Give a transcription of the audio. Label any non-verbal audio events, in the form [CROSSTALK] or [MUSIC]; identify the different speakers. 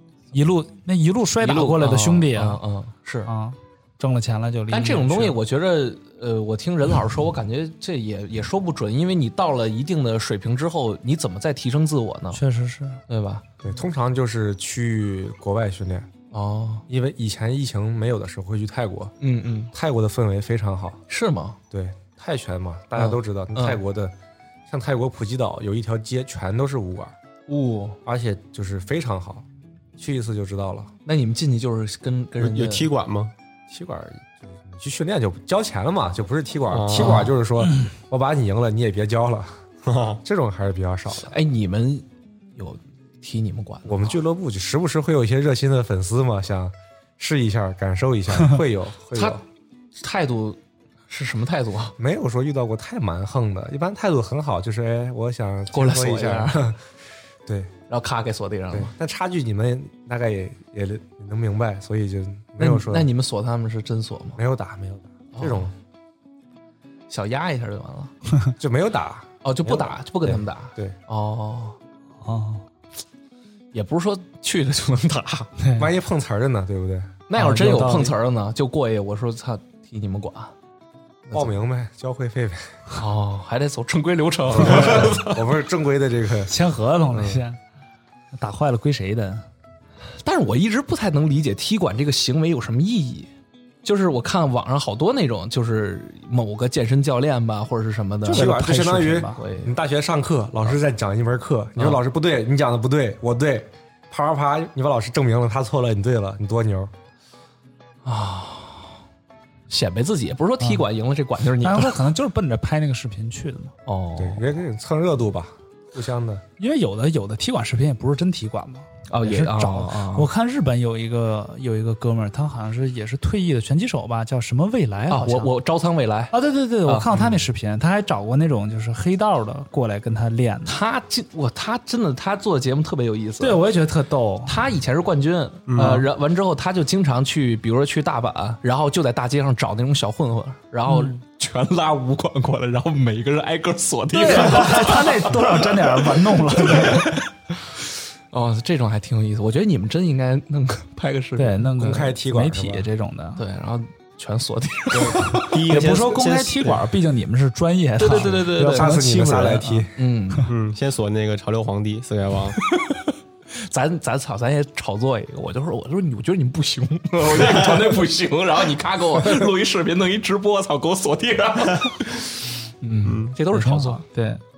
Speaker 1: 一路那一路摔打过来的兄弟
Speaker 2: 啊，
Speaker 1: 啊，
Speaker 2: 嗯嗯是。
Speaker 1: 啊，挣了钱了就离你
Speaker 2: 但
Speaker 1: 远去
Speaker 2: 这
Speaker 1: 了。
Speaker 2: 种东西，我觉着，呃，我听任老师说，我感觉这也也说不准，因为你到了一定的水平之后，你怎么再提升自我呢？
Speaker 1: 确实是
Speaker 2: 对吧？
Speaker 3: 对，通常就是去国外训练，
Speaker 2: 哦，
Speaker 3: 因为以前疫情没有的时候会去泰国，
Speaker 2: 嗯嗯，
Speaker 3: 泰国的氛围非常好。
Speaker 2: 是吗？
Speaker 3: 对，泰拳嘛，大
Speaker 4: 嗯
Speaker 3: 家都知道，泰国的像泰国普吉岛有一条街全都是武馆，
Speaker 2: 哦，
Speaker 3: 而且就是非常好，去一次就知道了。
Speaker 2: 那你们进去就是跟跟
Speaker 4: 有
Speaker 2: 人家
Speaker 4: 有踢馆吗？
Speaker 3: 踢馆就是你去训练就交钱了嘛，就不是踢馆，
Speaker 4: 哦
Speaker 3: 踢馆就是说我把你赢了，你也别交了，这种还是比较少的。
Speaker 2: 哎，你们有踢你们管的吗？
Speaker 3: 我们俱乐部就时不时会有一些热心的粉丝嘛，想试一下，感受
Speaker 2: [LAUGHS]
Speaker 3: 一下，会有会
Speaker 2: 他
Speaker 3: 有。
Speaker 2: 态度是什么态度啊？
Speaker 3: 没有说遇到过太蛮横的，一般态度很好，就是哎，我想
Speaker 2: 过来
Speaker 3: 切
Speaker 2: 锁
Speaker 3: 磋一
Speaker 2: 一嗯
Speaker 3: 下，对
Speaker 2: [LAUGHS] 然后咔给锁地上
Speaker 3: [LAUGHS] 对
Speaker 2: 了。。
Speaker 3: 但差距你们大概也也也能明白，所以就
Speaker 2: 那
Speaker 3: 没有
Speaker 2: 你
Speaker 3: 说
Speaker 2: 那你们锁他们是真锁吗？
Speaker 3: 没有打，没有打，这种
Speaker 2: 小压一下就完了。
Speaker 3: [LAUGHS] 就没有打。
Speaker 2: 哦，就不打，就不跟他们打。 [LAUGHS]
Speaker 3: 对，
Speaker 2: 哦，
Speaker 1: 哦，
Speaker 2: 也不是说去了就能打。
Speaker 1: 对
Speaker 3: [LAUGHS] 万一碰瓷儿的呢，对不对？
Speaker 2: 那要是啊真有
Speaker 1: 有道理
Speaker 2: 碰瓷儿的呢，就过去我说操，替你们管。
Speaker 3: 报名呗，交
Speaker 2: [LAUGHS]
Speaker 3: 会费呗。
Speaker 2: 哦，还得走正规流程。
Speaker 3: 我们是正规的这个，
Speaker 1: 签合同
Speaker 3: 嗯
Speaker 1: 了先，打坏了归谁的？
Speaker 2: [LAUGHS] 但是我一直不太能理解踢馆这个行为有什么意义。就是我看网上好多那种，就是某个健身教练吧，或者是什么的，
Speaker 3: 踢馆就相当
Speaker 1: 拍视
Speaker 3: 于
Speaker 1: 频吧
Speaker 2: 会
Speaker 3: 你大学上课，老师在讲一门课，你说老师不对，你讲的不对，我对，啪啪啪，你把老师证明了，他错了，你对了，你多牛！
Speaker 2: 显摆自己，不是说踢馆赢了这馆就是你
Speaker 1: 但是
Speaker 2: 的。
Speaker 1: 他可能就是奔着拍那个视频去的嘛，
Speaker 2: 嗯 [LAUGHS] 哦，
Speaker 3: 对，人家这种蹭热度吧，互相的。
Speaker 1: 因为有的有的踢馆视频也不是真踢馆嘛，
Speaker 2: 哦
Speaker 1: 也
Speaker 2: 也
Speaker 1: 是
Speaker 2: 啊
Speaker 1: 找。
Speaker 2: 啊
Speaker 1: 我看日本有一个有一个哥们儿，他好像是也是退役的拳击手吧，叫什么未来
Speaker 2: 啊
Speaker 1: 好，像
Speaker 2: 我我招仓未来，
Speaker 1: 啊，对对对，我
Speaker 2: 啊
Speaker 1: 看过他那视频，他还找过那种就是黑道的过来跟他练的，
Speaker 2: 他进我他真的他做的节目特别有意思。
Speaker 1: 对我也觉得特逗。
Speaker 2: 他以前是冠军，
Speaker 1: 嗯
Speaker 2: 呃，然完之后他就经常去，比如说去大阪，然后就在大街上找那种小混混，然后
Speaker 1: 嗯
Speaker 2: 全拉武馆过来，然后每个人挨个锁地
Speaker 1: [LAUGHS] 对，
Speaker 2: 上。
Speaker 1: 他那多少沾点儿玩弄 [LAUGHS] 了。
Speaker 2: 哦，这种还挺有意思，我觉得你们真应该弄个拍个视频，
Speaker 1: 对，弄个
Speaker 3: 公开踢馆
Speaker 1: 媒
Speaker 3: 是吧
Speaker 1: 体这种的，
Speaker 2: 对然后全锁
Speaker 1: [LAUGHS]
Speaker 2: 地上。
Speaker 4: 第一
Speaker 1: 也
Speaker 4: 个
Speaker 1: 不
Speaker 4: 先
Speaker 1: 是说公开
Speaker 4: 先
Speaker 1: 踢馆，毕竟你们是专业的。
Speaker 2: 对对对对对
Speaker 1: 不要
Speaker 2: 对
Speaker 3: 下
Speaker 1: 光
Speaker 3: 次你们
Speaker 1: 欺负
Speaker 3: 仨
Speaker 1: 人
Speaker 3: 来
Speaker 1: 啊
Speaker 3: 踢，
Speaker 2: 嗯，
Speaker 4: 嗯，先锁那个潮流皇帝四海王，
Speaker 2: 咱咱操，咱也炒作一个。我就说，我说你，我觉得你们不行，我觉得你们团队不行。然后你咔给我录一视频，弄一直播，操，给我锁地上。嗯，这都是炒作，。
Speaker 1: 对，